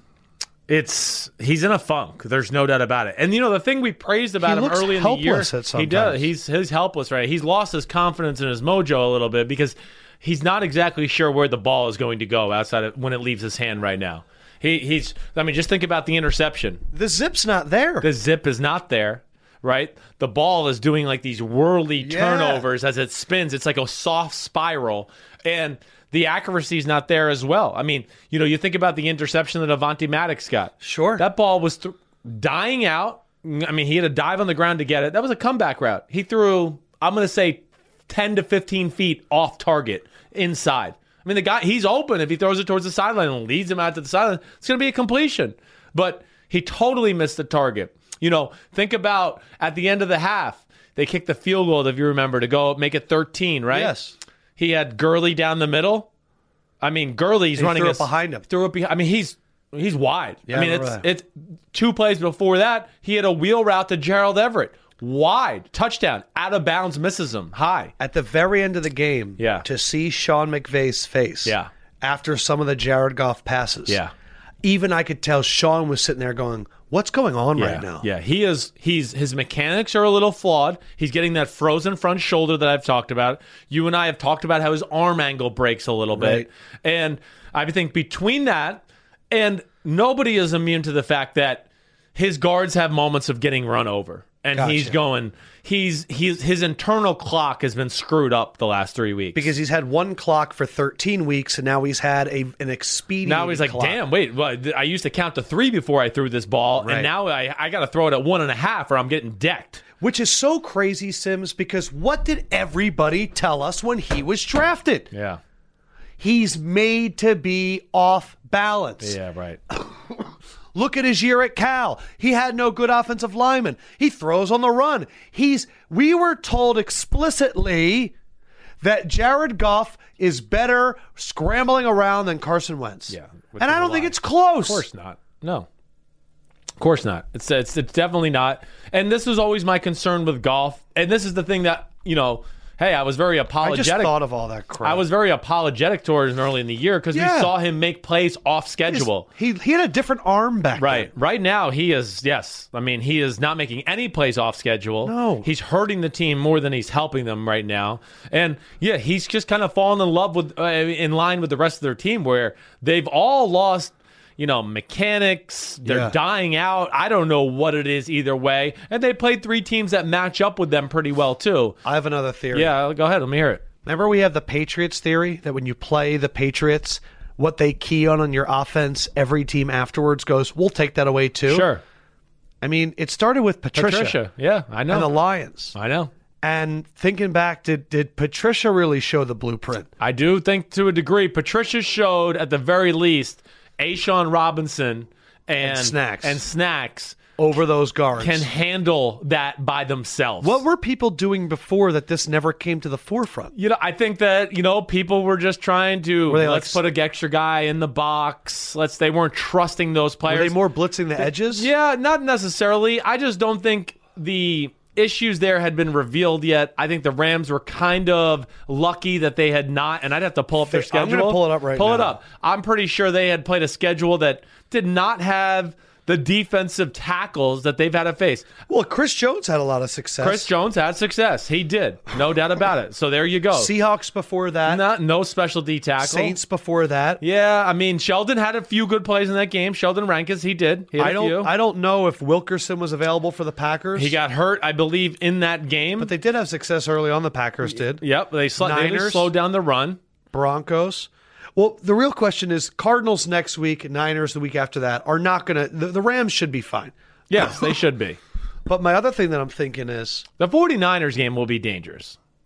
it's he's in a funk. There's no doubt about it. And you know the thing we praised about He him looks early in the year, helpless at he sometimes. does. He's he's helpless, right? He's lost his confidence and his mojo a little bit because he's not exactly sure where the ball is going to go outside of when it leaves his hand right now. He, he's. I mean, just think about the interception. The zip's not there. the zip is not there, right? The ball is doing like these whirly turnovers as it spins. It's like a soft spiral. And the accuracy is not there as well. I mean, you know, you think about the interception that Avanti Maddox got. Sure. That ball was th- dying out. I mean, he had a dive on the ground to get it. That was a comeback route. He threw, I'm going to say, 10 to 15 feet off target inside. I mean, the guy, he's open. If he throws it towards the sideline and leads him out to the sideline, it's going to be a completion. But he totally missed the target. You know, think about at the end of the half, they kicked the field goal, if you remember, to go make it 13, right? Yes. He had Gurley down the middle. I mean, Gurley's running threw it us- behind him. Threw it behind. I mean, he's he's wide. I mean, I it's remember it's two plays before that he had a wheel route to Gerald Everett, wide touchdown, out of bounds, misses him high. At the very end of the game, Yeah. to see Sean McVay's face Yeah. after some of the Jared Goff passes. Yeah. Even I could tell Sean was sitting there going, What's going on right now? Yeah, he is. He's his mechanics are a little flawed. He's getting that frozen front shoulder that I've talked about. You and I have talked about how his arm angle breaks a little bit, Right. and I think between that and nobody is immune to the fact that his guards have moments of getting run over, and he's Gotcha. going. He's he's his internal clock has been screwed up the last three weeks Because he's had one clock for 13 weeks and now he's had a, an expedient now he's like, clock. damn, wait, well, th- I used to count to three before I threw this ball, Right. and now I, I got to throw it at one and a half or I'm getting decked. Which is so crazy, Sims, because what did everybody tell us when he was drafted? Yeah. He's made to be off balance. Yeah, right. Look at his year at Cal. He had no good offensive lineman. He throws on the run. He's we were told explicitly that Jared Goff is better scrambling around than Carson Wentz. Yeah, And I within don't the think line. it's close. Of course not. No. Of course not. It's, it's it's definitely not. And this was always my concern with golf. And this is the thing that, you know, hey, I was very I just apologetic. thought of all that crap. I was very apologetic towards him early in the year because Yeah. we saw him make plays off schedule. he he had a different arm back Right. Right now, he is, yes. I mean, he is not making any plays off schedule. No. He's hurting the team more than he's helping them right now. And yeah, he's just kind of fallen in love with, uh, in line with the rest of their team where they've all lost. You know, mechanics, they're Yeah. dying out. I don't know what it is either way. And they played three teams that match up with them pretty well, too. I have another theory. Yeah, go ahead. Let me hear it. Remember, we have the Patriots theory that when you play the Patriots, what they key on on your offense, every team afterwards goes, "We'll take that away too." Sure. I mean, it started with Patricia, Patricia. Yeah, I and the know. Lions. I know. And thinking back, did did Patricia really show the blueprint? I do think to a degree, Patricia showed at the very least, Ashawn Robinson and, Snacks. and snacks over those guards. can handle that by themselves. what were people doing before that this never came to the forefront? you know, I think that you know people were just trying to they, like, let's put an extra guy in the box. Let's they weren't trusting those Were players. they more blitzing the edges? Yeah, not necessarily. I just don't think the issues there had been revealed yet. I think the Rams were kind of lucky that they had not, and I'd have to pull up their I'm schedule. gonna pull it up right Pull it now. up. I'm pretty sure they had played a schedule that did not have the defensive tackles that they've had to face. Well, Chris Jones had a lot of success. Chris Jones had success. He did. No doubt about it. So there you go. Seahawks before that. not no specialty tackle. Saints before that. Yeah, I mean Sheldon had a few good plays in that game. Sheldon Rankins, he did. He had I a don't. few. I don't know if Wilkerson was available for the Packers. he got hurt, I believe, in that game. But they did have success early on. The Packers did. Yep, they, sl- they Niners. just slowed down the run. Broncos. Well, the real question is Cardinals next week, Niners the week after that are not going to. The, the Rams should be fine. Yes, they should be. But my other thing that I'm thinking is The 49ers game will be dangerous.